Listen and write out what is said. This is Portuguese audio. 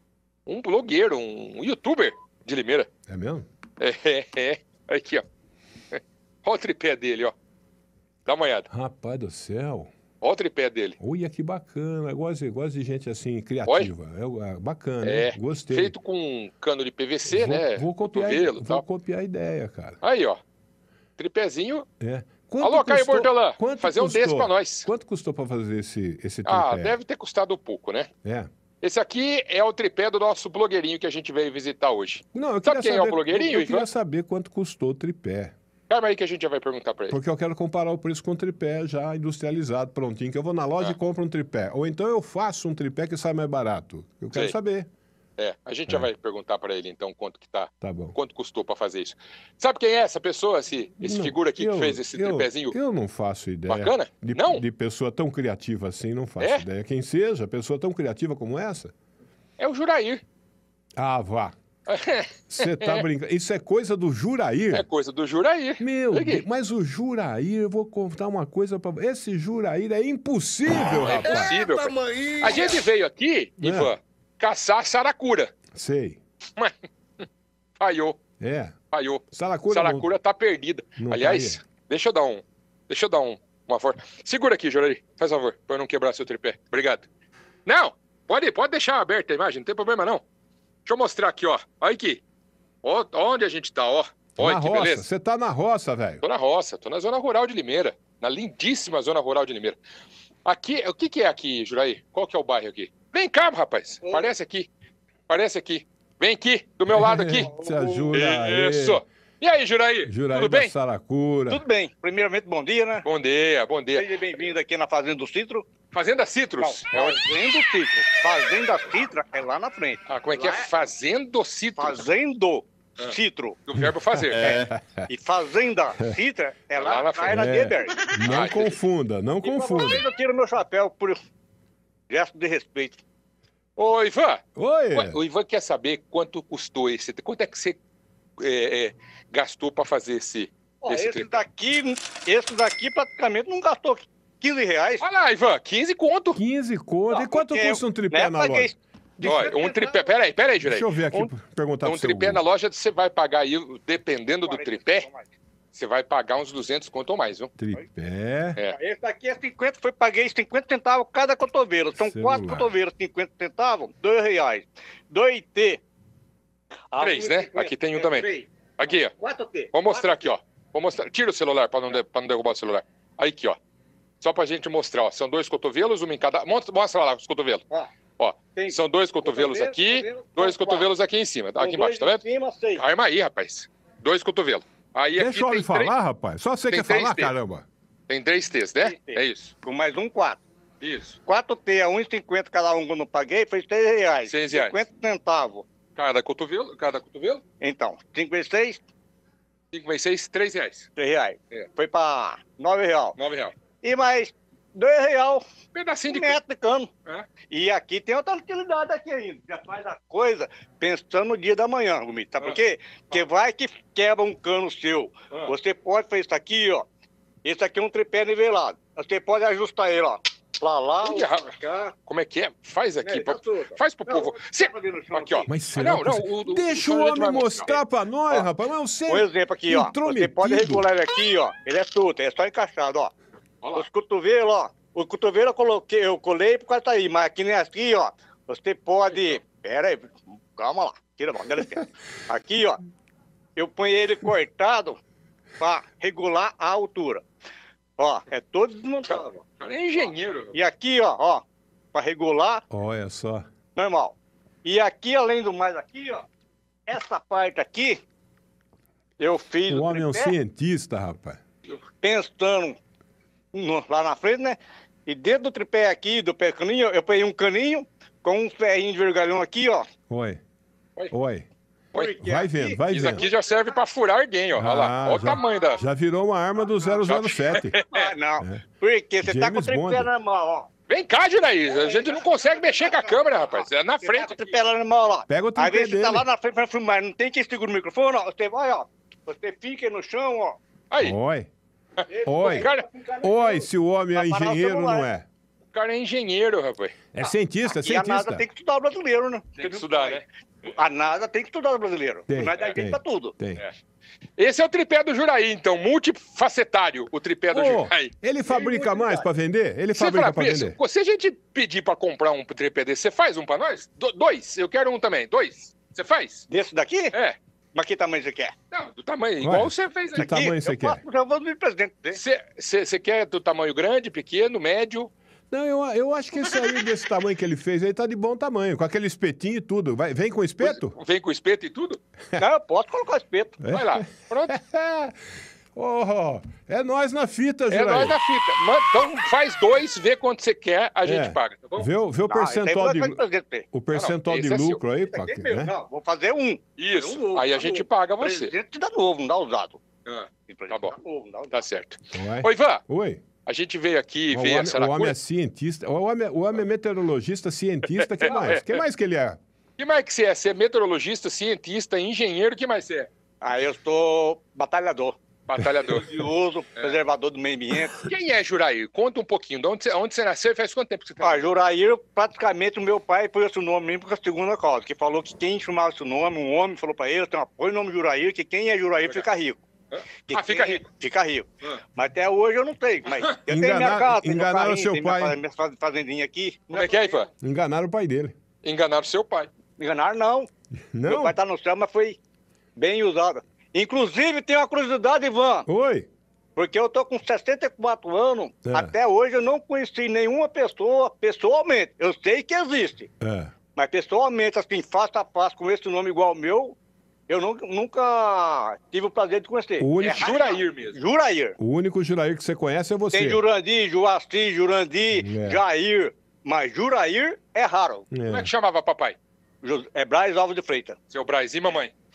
Um blogueiro, um youtuber de Limeira. É mesmo? É, é, é. Aqui, ó. Olha o tripé dele, ó. Dá uma olhada. Rapaz do céu. Olha o tripé dele. Olha que bacana. Eu gosto, eu gosto de gente assim, criativa. É, é bacana, É, hein? Gostei. Feito com cano de PVC, vou, né? Vou copiar, Cotovelo vou tal. copiar a ideia, cara. Aí, ó. Tripézinho. É. Alô, Caio Bortolã. quanto Fazer um custou? desse pra nós. Quanto custou pra fazer esse, esse tripé? Ah, deve ter custado um pouco, né? É. Esse aqui é o tripé do nosso blogueirinho que a gente veio visitar hoje. Não, eu Sabe quem é saber, o blogueirinho, Eu, eu queria saber quanto custou o tripé. Calma aí que a gente já vai perguntar pra ele. Porque eu quero comparar o preço com o tripé já industrializado, prontinho, que eu vou na loja Ah. e compro um tripé. Ou então eu faço um tripé que sai mais barato. Eu quero Sei. saber. É, a gente já É. vai perguntar pra ele então quanto que tá, Tá bom. quanto custou pra fazer isso. Sabe quem é essa pessoa, esse, esse Não, figura aqui eu- que fez esse eu- tripézinho Eu não faço ideia. bacana? De, Não? de pessoa tão criativa assim, não faço É? ideia. Quem seja, pessoa tão criativa como essa? É o Jurair. Ah, vá. Você tá brincando. Isso é coisa do Jurair? É coisa do Jurair. Meu. Deus, mas o Jurair, eu vou contar uma coisa pra Esse Jurair é impossível, É rapaz. impossível. cara. A gente veio aqui, É. Caçar saracura. Sei. Mas falhou, É. falhou. Saracura. Saracura tá perdida. não Aliás, tá deixa eu dar um. Deixa eu dar um, uma força. Segura aqui, Jurair. Faz favor, pra eu não quebrar seu tripé. Obrigado. Não! Pode, pode deixar aberta a imagem, não tem problema não. Deixa eu mostrar aqui, ó. Olha aqui. Ó, onde a gente tá, ó. Olha na que roça. beleza. Você tá na roça, velho. Tô na roça, tô na zona rural de Limeira. Na lindíssima zona rural de Limeira. Aqui, o que que é aqui, Juraí? Qual que é o bairro aqui? Vem cá, rapaz. Parece aqui. Parece aqui. Vem aqui, do meu lado aqui. Você ajuda. Isso. E aí, Juraí? Juraí Tudo bem? Saracura. Tudo bem. Primeiramente, bom dia, né? Bom dia, bom dia. Seja bem-vindo aqui na Fazenda do Citro. Fazenda Citrus. Não, É onde- Fazenda do Citro. Fazenda Citra é lá na frente. Ah, como é que é? Lá Fazendo Citrus. Fazendo Ah. Citro. Do verbo fazer. É. E Fazenda Citra é Lá lá na frente. Geber. Não Ah, confunda, não E confunda. eu tiro meu chapéu por gesto de respeito. Ô, Ivan, Oi. o Ivan quer saber quanto custou esse. Quanto é que você é, é, gastou para fazer esse. Ó, Esse esse, daqui, esse daqui praticamente não gastou 15 reais. Olha lá, Ivan, 15 conto. 15 conto. Não, E quanto custa um tripé na loja? Olha, um tripé. Peraí, peraí, Jurei. Deixa eu ver aqui, Um, perguntar um pro seu tripé na loja, você vai pagar aí, dependendo do 40 tripé, mais. Você vai pagar uns 200 conto ou mais, viu? Tripé. É. Esse daqui é 50, foi, paguei 50 centavos cada cotovelo. São Celular. quatro cotovelos, 50 centavos, dois reais. Dois T. A Três, né? 1,50. Aqui tem um É, também. Aqui, ó. Quatro T. Vou mostrar aqui, ó. Vou mostrar. Tira o celular para não, de- pra não derrubar o celular. Aí aqui, ó. Só pra gente mostrar, ó. São dois cotovelos, uma em cada. Mostra, lá os cotovelos. Ó, Ó, tem são dois cotovelos cotovelo, aqui, cotovelo, dois quatro. cotovelos aqui em cima. Aqui embaixo, tá vendo? em cima, seis. Arma aí, rapaz. Dois cotovelos. Aí Deixa eu tem me falar, rapaz. Só você tem quer três falar, T. caramba. Tem três T's, né? Três T. É isso. Com mais um quatro. Isso. Quatro T a 1,50 cada um quando eu paguei, foi seis reais. Seis reais. 50 centavos. Cada cotovelo, cada cotovelo, Então, 5 vezes 6, 5 vezes 6, 3 reais. 3 reais. É. Foi pra 9 reais. 9 reais. E mais 2 reais Pedacinho de de metro de cano. É. E aqui tem outra utilidade aqui ainda. Já faz a coisa pensando no dia da manhã, Gomito. Sabe Ah. por quê? Porque vai que quebra um cano seu. Ah. Você pode fazer isso aqui, ó. Esse aqui é um tripé nivelado. Você pode ajustar ele, ó. Lá, rapaz. cá. Como é que é? Faz aqui. É, pra- tá tudo. Faz pro Não, povo. Cê- Aqui, ó. Mas Ah, será não, não. O, o, Deixa o gente homem mostrar pra nós, Ó, rapaz. Mas você... Um exemplo aqui, ó. Você pode regular ele aqui, ó. Ele é solto, é só encaixado, ó. Olha lá. Os cotovelos, ó. O cotovelo eu coloquei, eu colei por causa daí, mas aqui nem aqui, ó. Você pode. Pera aí, calma lá. Tira a mão. Aqui, ó. Eu ponho ele cortado pra regular a altura. Ó, é todo desmontado. é engenheiro. E aqui, ó, ó. Pra regular, Olha só. normal. E aqui, além do mais, aqui, ó. Essa parte aqui, eu fiz O o homem é um tripé cientista, rapaz. pensando no- lá na frente, né? E dentro do tripé aqui, do pé caninho, eu peguei um caninho com um ferrinho de vergalhão aqui, ó. Oi. Oi. Oi. Porque Vai aqui- vendo, vai Isso vendo. aqui já serve pra furar alguém, ó. Olha lá. Ah, Olha o já- tamanho da. Já virou uma arma do 007. Ah, não. É. Porque você tá com o James tripé Bond. normal, ó. Vem cá, Juraí. A gente não consegue mexer com a câmera, rapaz. É na Você tá com frente. o tripé lá normal, lá. Pega o Às tripé vezes você tá lá na frente pra filmar, não tem quem segura o microfone, ó. Você vai, ó. Você fica aí no chão, ó. Aí. Oi. Oi. Oi, chão. se o homem é o engenheiro, não é? O cara é engenheiro, rapaz. É cientista, é E a NASA cientista. tem que estudar o brasileiro, né? Tem que estudar, né? A NASA tem que estudar o brasileiro. Tem, Nós dá tem. jeito pra tudo. Tem. É. Esse é o tripé do Juraí, então, multifacetário, o tripé do Ô, Juraí. ele fabrica mais pra vender? Ele Você fabrica fala, pra preço, vender? se a gente pedir pra comprar um tripé desse, você faz um pra nós? Do- dois, eu quero um também. Dois. Você faz? Desse daqui? É. Mas que tamanho você quer? Não, do tamanho, igual Ué, você fez que aqui. tamanho você eu quer? Faço, eu vou no presidente dele. Você quer do tamanho grande, pequeno, médio? Não, eu, eu acho que esse aí, desse tamanho que ele fez aí, tá de bom tamanho, com aquele espetinho e tudo. Vai, vem com espeto? Vem com espeto e tudo? Não, eu posso colocar o espeto. É? Vai lá. Pronto. Oh, é nós na fita, É Juraí. nós na fita. Então faz dois, vê quanto você quer, a gente É. paga, tá bom? Vê, o- vê o Não, aí percentual vai de, o percentual esse de é lucro aí, Esse aqui Pac, é né? Não, vou fazer um. Isso. Um novo, Aí a gente novo. paga você. Presente dá novo, não dá usado. Ah, Tá bom. Dá novo, não dá usado. tá certo. Ué. Ô, Ivan, Oi. a gente veio aqui O ver a homem, o homem é cientista. O homem, o homem é meteorologista, cientista, que mais? que mais que ele é? que mais que você é? Você é meteorologista, cientista, engenheiro, que mais você é? Aí eu sou batalhador, Batalhador. estudioso, preservador do meio ambiente. Quem é Juraí? Conta um pouquinho. De onde você, onde você nasceu e faz quanto tempo que você tá? Ah, Juraíra, praticamente o meu pai pôs esse nome mesmo por segunda causa, que falou que quem chamava esse nome, um homem falou pra ele, uma, põe o nome Juraíra, que quem é Juraíra fica rico. Que Ah, fica rico. Fica rico. Ah. Mas até hoje eu não sei. Mas eu tenho minha casa, tenho meu enganaram carrinho, seu tenho minha pai. minha faz- fazendinha aqui. Como é que é, Ivan? Enganaram o pai dele. Enganaram seu pai. Enganaram não. Meu Não? pai tá no céu, mas foi bem usado. Inclusive, tem uma curiosidade, Ivan, Oi. porque eu tô com 64 anos, É. até hoje eu não conheci nenhuma pessoa pessoalmente. Eu sei que existe, É. mas pessoalmente, assim, face a face com esse nome igual ao meu, eu nunca, nunca tive o prazer de conhecer. O único- É. Jurair mesmo. Jurair. O único Jurair que você conhece é você. Tem Jurandir, Juaci, Jurandir, É. Jair, mas Jurair é raro. Como é É. que chamava papai? José- É Braz Alves de Freitas. Seu Braz e mamãe?